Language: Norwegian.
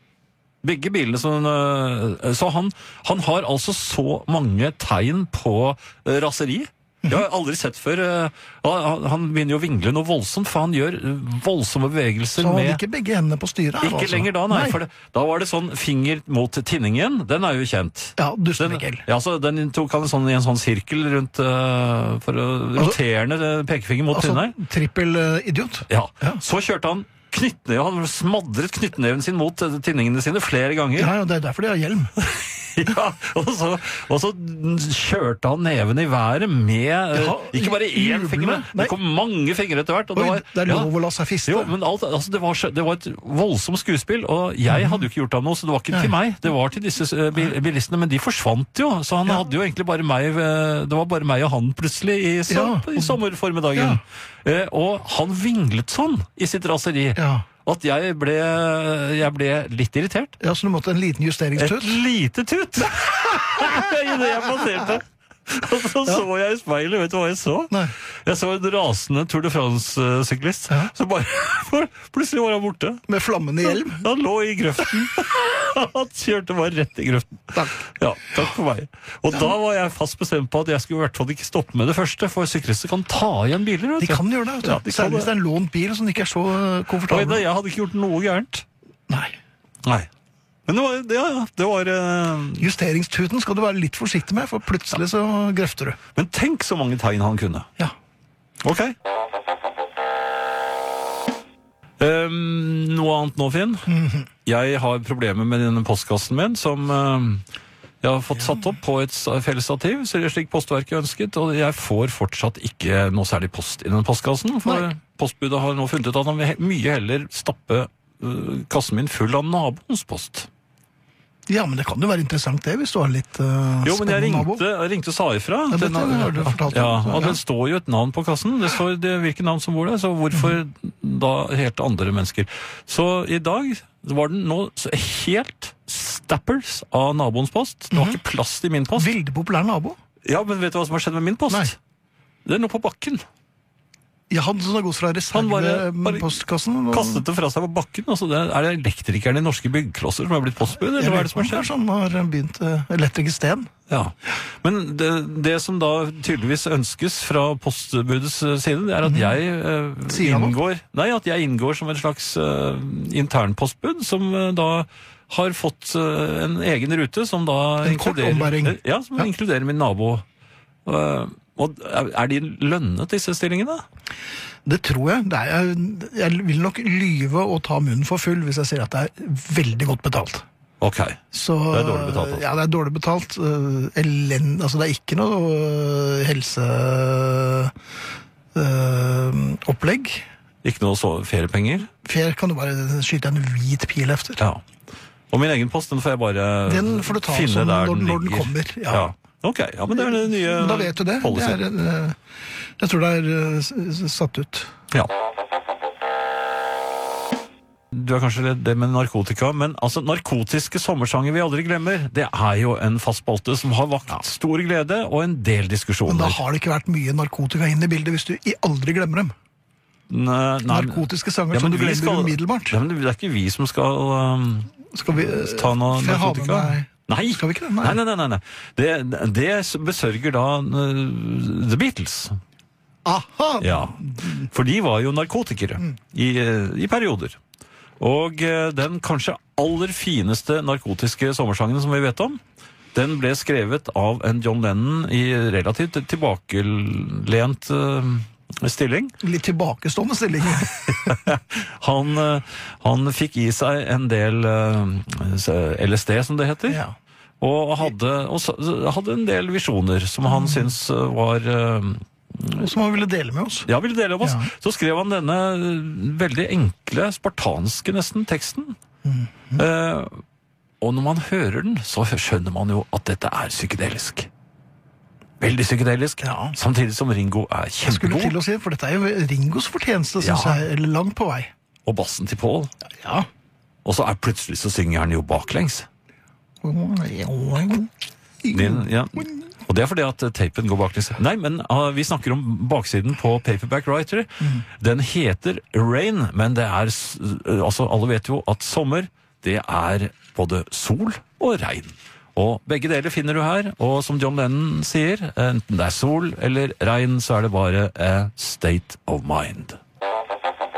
Begge bilene som eh, Så han, han har altså så mange tegn på eh, raseri. Det Mhm. har jeg aldri sett før. eh, Han han begynner jo å vingle noe voldsomt, for han gjør eh, voldsomme bevegelser Så han med hadde ikke begge hendene på styret? her, Ikke altså. lenger da, nei. For det, da var det sånn finger mot tinningen. Den er jo kjent. Ja, Den, dusten Mikkel. ja, så den tok han en sånn, i en sånn sirkel rundt øh, for å roterende øh, pekefinger mot Altså, tunnelen. trippel eh, idiot. Ja. ja. Så kjørte han knyttneve, han smadret knyttneven sin mot øh, tinningene sine flere ganger. Ja, ja, det er derfor de har hjelm. Ja, og, så, og så kjørte han neven i været med øh, Ja, Ikke bare én jublende. finger, men Nei. det kom mange fingre etter hvert. Og Oi, det var, det er ja. lov å la seg fiste. Jo, men alt, altså det, var, så- det var et voldsomt skuespill, og Mhm. jeg hadde jo ikke gjort ham noe, så det var ikke til meg. Det var til disse eh, bil, bilistene, men de forsvant jo, så han hadde jo egentlig bare meg, eh, det var bare meg og han plutselig i, so Ja, i sommerformiddagen. Eh, og han vinglet sånn i sitt raseri, Ja. at jeg ble, jeg ble litt irritert. ja, Så du måtte en liten Et justeringstut? lite tut! I det jeg passerte. Og så så jeg i speilet, vet du hva jeg så? Nei. Jeg så en rasende Tour de France-syklist. Ja. Så bare, for, plutselig var han borte. Med flammende hjelm? Han lå i grøften. Han kjørte bare rett i grøften. Takk. Ja, takk for meg. Og da var jeg fast bestemt på at jeg skulle i hvert fall ikke stoppe med det første, for syklister kan ta igjen biler. De vet kan du. gjøre det, vet du. Ja, de kan Særlig hvis det er en lånt bil som ikke er så eh, Oi, komfortabel. da, jeg hadde ikke gjort noe gærent. Nei. Nei. Men det var, ja, ja, det var eh, Justeringstuten skal du være litt forsiktig med, for plutselig så grøfter du. Men tenk så mange tegn han kunne. Ja. Ok. Ehm, noe annet nå, Finn? Jeg har problemer med denne postkassen min, som ehm, Jeg har fått satt opp på et s- felles stativ, så det er slik Postverket ønsket, og jeg får fortsatt ikke noe særlig post i den postkassen, for Nei. postbudet har nå funnet ut at han vil he- mye heller stappe øh, kassen min full av naboens post. Ja, men det kan jo være interessant det, hvis du har litt uh, Jo, men jeg spennende nabo. ringte, jeg ringte og sa ifra. Ja, Den dette har- har du fortalt om. ja, og Ja. det står jo et navn på kassen. Det står det, hvilket navn som bor der, så hvorfor da helt andre mennesker? Så i dag var den nå så helt stappers av naboens post. Mhm. Det var ikke plass til min post. Veldig populær nabo. Ja, men vet du hva som har skjedd med min post? Nei. Den lå på bakken. Ja, han som har gått fra Han bare- bare reservepostkassen og- Kastet det fra seg på bakken. Altså, det, er det elektrikeren i norske byggklosser som har blitt postbud, eller Jeg hva vet er det som har ikke, skjedd? kanskje Han har begynt uh, elektriker Sten. Ja, Men det, det som da tydeligvis ønskes fra postbudets eh, side, det er at jeg eh, Mhm. Sier han noe? inngår Nei, at jeg inngår som en slags eh, internpostbud, som eh, da har fått eh, en egen rute som da En kort inkluderer Eh, ombæring. Ja, som Ja. inkluderer min nabo. Eh, og er er de lønnet, disse stillingene? Det tror jeg. Det er, jeg- jeg vil nok lyve og ta munnen for full hvis jeg sier at det er veldig godt betalt. Ok. Så, Det er dårlig betalt, altså. Ja, det er dårlig betalt. øh, Elend, altså det er ikke noe øh, helse... øh, opplegg. Ikke noe så feriepenger? For kan du bare skyte en hvit pil efter. Ja. Og min egen post, den får jeg bare Den får du ta finne som der når- den når den ligger. kommer, ja. Ok, ja, men det er det nye Da vet du det. det policyen. er, øh, jeg tror det er øh, s- s- satt ut. Ja. Du er kanskje redd det med narkotika, men altså narkotiske sommersanger vi aldri glemmer, det er jo en fast spalte som har vakt stor glede og en del Men da diskusjoner. har det ikke vært mye narkotika inn i bildet hvis du i aldri glemmer dem. Nei, nei, men- Narkotiske sanger Ja, men som du vi glemmer skal- umiddelbart. Ja, men det er ikke vi som skal um, Skal vi øh, ta noe får jeg ha med narkotika? meg- Nei. Skal vi ikke det? Nei, nei, nei. nei, nei. Det, det besørger da uh, The Beatles. Aha! Ja. For de var jo narkotikere i, eh, i perioder. Og eh, den kanskje aller fineste narkotiske sommersangen som vi vet om, den ble skrevet av en John Lennon i relativt tilbakelent eh, stilling. Litt tilbakestående stilling. Han, eh, han fikk i seg en del eh, LSD, som det heter. ja. Og hadde, og så- hadde en del visjoner som han syntes eh, var eh, Og som han ville dele med oss. Ja, ville dele av oss. Ja. Så skrev han denne eh, veldig enkle, spartanske nesten, teksten. Mhm. Eh, og når man hører den, så skjønner man jo at dette er psykedelisk. Veldig psykedelisk. Ja. Samtidig som Ringo er Jeg skulle til kjempegod, å si, for dette er jo Ringos fortjeneste, synes Ja. jeg, eller langt på vei. og bassen til Paul. Ja. Og så er plutselig så synger han jo baklengs. Din, ja. Og det er fordi at eh, tapen går baklengs. Nei, men ah, vi snakker om baksiden på Paperback Writer. Den heter Rain, men det er s- eh, Altså, alle vet jo at sommer, det er både sol og regn. Og begge deler finner du her, og som John Lennon sier, eh, enten det er sol eller regn, så er det bare a state of mind.